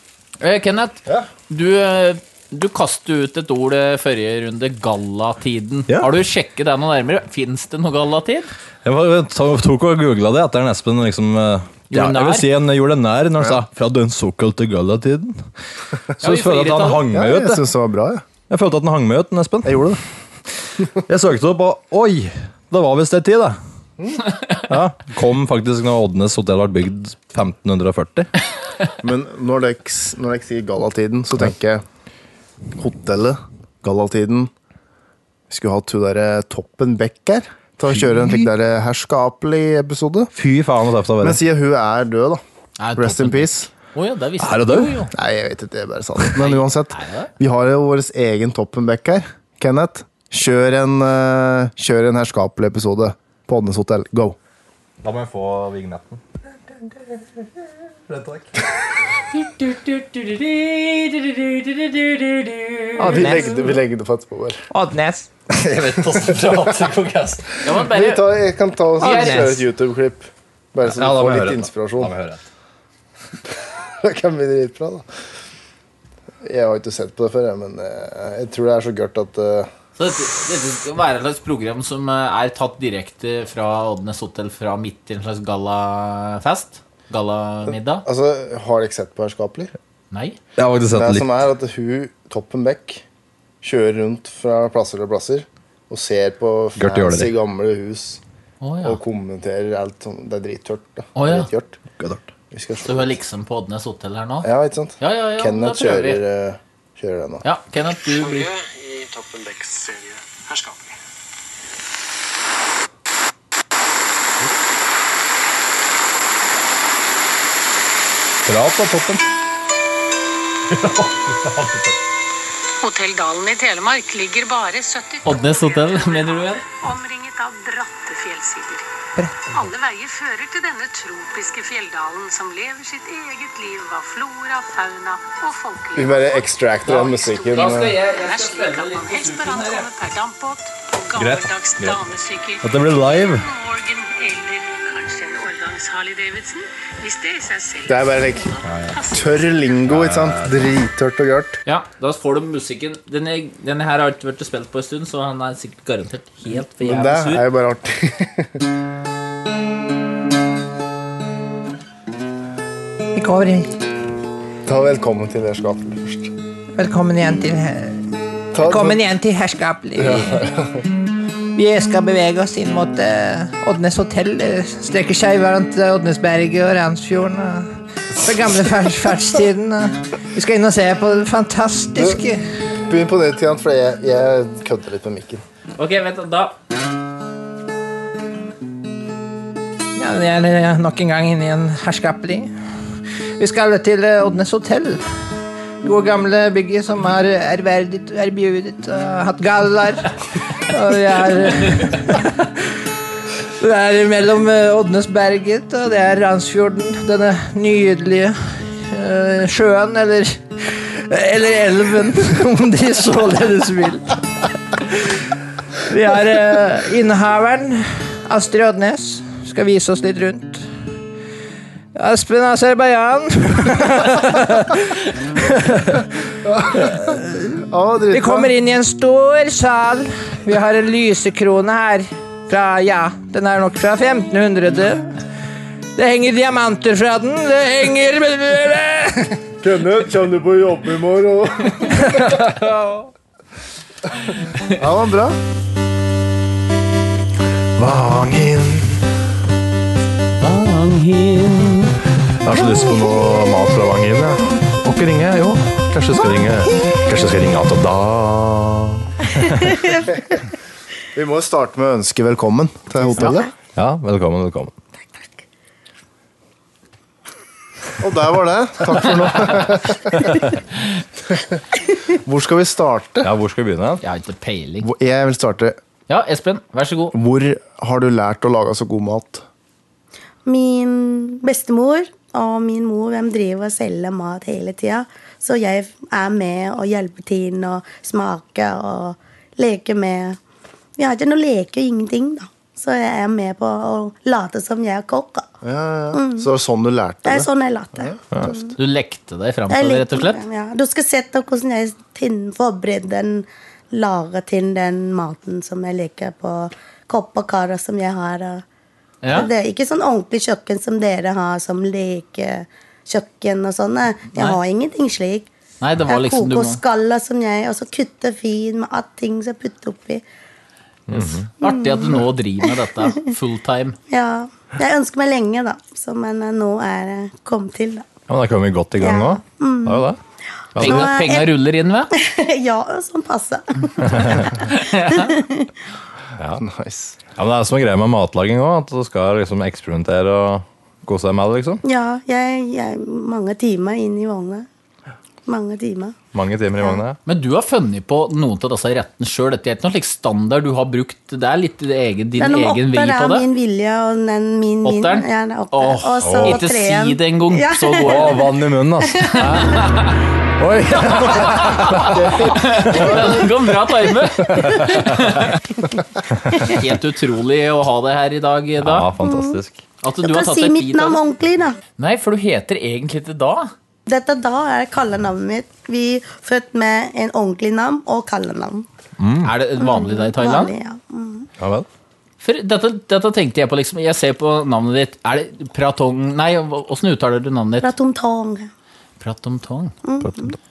Eh, Kenneth, du, eh, du kastet ut et ord eh, forrige runde, gallatiden. Ja. Har du sjekket det noe nærmere? Fins det noe gallatid? Jeg var- to- tok og googla det etter en Espen liksom eh, ja, Gjorde Jeg vil nær. si en eh, gjorde det nær når han sa 'fra den såkalte gallatiden'. Så vi jeg føler at flirer han av det. hang Ja, med ut. jeg Jeg, syns det var bra, jeg. jeg følte at han hang med ut, den Espen. Jeg gjorde det. Jeg søkte opp, og oi! Det var visst ei tid, da. Mm. Ja, kom faktisk når Oddnes hotell ble bygd 1540. Men når dere s- når dere sier gallatiden, så tenker jeg hotellet, gallatiden Vi skulle hatt hun derre Toppen Beck her til å kjøre en slik derre herskapelig episode. Fy faen, hva tøft det Men var. siden hun er død, da. Nei, Rest in Toppen peace. Å ja, det visste Er det du død? jo. Nei, jeg vet ikke, jeg bare sa det. Men uansett, vi har jo vår egen Toppen Beck her. Kenneth, kjør en, eh, kjør en herskapelig episode på Odnes hotell. Go! Da må jeg få vignetten. vi, legger, det på et spor. Ja, men bare, jeg kan ta og Yes. kjøre et YouTube-klipp. Bare så Ja, da må jeg høre. Da må jeg høre. Det kan bli dritbra, da. Jeg har ikke sett på det før, jeg, men eh, jeg tror det er så gørt at eh, Så dette, dette skal være et slags program som eh, er tatt direkte fra Oddnes Hotel fra midt i en slags gallafest? Gallamiddag? Altså, har dere sett på Herskapelig? Nei. Jeg har faktisk Det sett litt. som er at hun, Toppen Beck, kjører rundt fra plasser til plasser og ser på Gert Gjøler. fancy, gamle hus Å ja. og kommenterer alt sånn. Det er drittørt. da. Å, ja. Drittgjørt. Gødart. Vi skal se. Så vi er liksom på Oddnes hotell her nå? Ja, ikke sant? Ja, ja, ja, Kenneth da prøver vi. kjører, eh, kjører den nå. Ja, Kenneth, du blir i Toppen Becks serie Herskapelig. sånn- Bra på toppen. Hotell Dalen i Telemark ligger bare 70 Oddnes hotell, mener du igjen? Omringet av bratte fjellsider. Alle veier fører til denne tropiske fjelldalen som lever sitt eget liv av flora, fauna og Vi folkeliv. bare extracter den musikken. eh, Da skal jeg, Det jeg er skal slik spille at man litt helst bør musikken her, jeg. ankomme per dampbåt, på Greit, gammeldags greit. damesykkel, Dette blir live. Morgan eller kanskje en årgangs Harley Davidson, hvis det i seg selv Det er bare like, tørr lingo, ikke sant? Drittørt og gørt. Ja, da får du musikken. Denne, denne her har ikke vært spilt på en stund, så han er sikkert garantert helt for Men det jævlig sur. er jo bare artig. Velkommen, Ta velkommen til Herskapelig først. velkommen igjen til her- Ta, Velkommen igjen til Herskapelig. Vi skal bevege oss inn mot eh, Oddnes hotell. eh, Strekker seg hverandre til Oddnesberget og Randsfjorden. og Fra gamle ferds ferdstiden. og Vi skal inn og se på det fantastiske. Begynn på nytt igjen, for jeg, jeg kødder litt med mikken. Ok, vent da. da. Ja, det er eh, nok en gang inne i en herskapelig. Vi skal til eh, Oddnes hotell. Gode gamle bygget som har eh, erverdet, erbjudet og hatt gallaer. Og vi er eh, Det er mellom eh, Oddnesberget og det er Randsfjorden. Denne nydelige eh, sjøen, eller Eller elven, om de således vil. Vi har eh, innehaveren, Astrid Odnes. Skal vise oss litt rundt. Aspen Aserbajdsjan. Å, Vi kommer inn i en stor sal. Vi har en lysekrone her. Fra, ja, den er nok fra 1500. Det henger diamanter fra den. Det henger Kenneth, kommer du på jobb i morgen? ja, det var bra. Jeg har så lyst på noe mat fra Vangen. jeg. Og ikke ringe, jo. Kanskje jeg skal ringe Kanskje jeg skal ringe Ata da. Vi må jo starte med å ønske velkommen til hotellet. Ja, velkommen, velkommen. Og der var det. Takk for nå. Hvor skal vi starte? Ja, hvor skal vi begynne? Jeg har ikke peiling. Hvor- Jeg vil starte Ja, Espen, vær så god. Hvor har du lært å lage så god mat? Min bestemor og min mor de driver og selger mat hele tida. Så jeg er med og hjelper til og smaker og leker med Vi har ikke noe leker, ingenting, da. Så jeg er med på å late som jeg er kokk. da. Ja, ja, ja. Så det er sånn du Mm. lærte Det det? er sånn jeg later. Du lekte deg fram Det er til det, litt- rett og slett? Ja, du skal se til hvordan jeg tin- forbereder den, lager til den maten som jeg liker på kopp og karer som jeg har. og- Ja. Det er ikke sånn ordentlig kjøkken som dere har, som lekekjøkken og sånn. nei. Jeg Nei. har ingenting slik. Nei, det var Jeg liksom du koker må- skaller som jeg, og så kutter fin med alt ting som jeg putter oppi. Artig at du nå driver med dette fulltime. Ja, jeg ønsker meg lenge, da. Så, men eh, nå er jeg kommet til, da. Ja, men Da kommer vi godt i gang nå. Det er jo det. Penga, Nå eh, er- penga ruller inn, hva? ja, sånn passe. Nice. Ja, men det er som en greie med matlaging òg, at du skal liksom eksperimentere og kose deg med det. liksom. Ja, jeg, jeg mange timer inn i vogna. Mange timer. Mange timer i vogna. Men du har funnet på noen av disse rettene sjøl. Dette er ikke noe slik standard du har brukt. Det er litt din egen, din Den om egen vri åtter på er det. min vilje, og den min min. Åtteren? Ja, det er åtter. Åh, og så ikke treen. si det engang, Ja. så Å, går det. vann i munnen, altså! Hæ? Oi! Det går bra, Tarme. Helt utrolig å ha det her i dag, da. Ja, fantastisk. At du Du har kan tatt si deg mitt tid til navn det. ordentlig, da. Nei, for du heter egentlig ikke da. Dette da er kallenavnet mitt. Vi er født med en ordentlig navn og kallenavn. Er det vanlig da i Thailand? Vanlig, ja. Mm. Ja vel. For dette, dette tenkte jeg på, liksom. Jeg ser på navnet ditt. Er det Pratong Nei, åssen uttaler du navnet Fra ditt? Tom Tong. Pratomtong.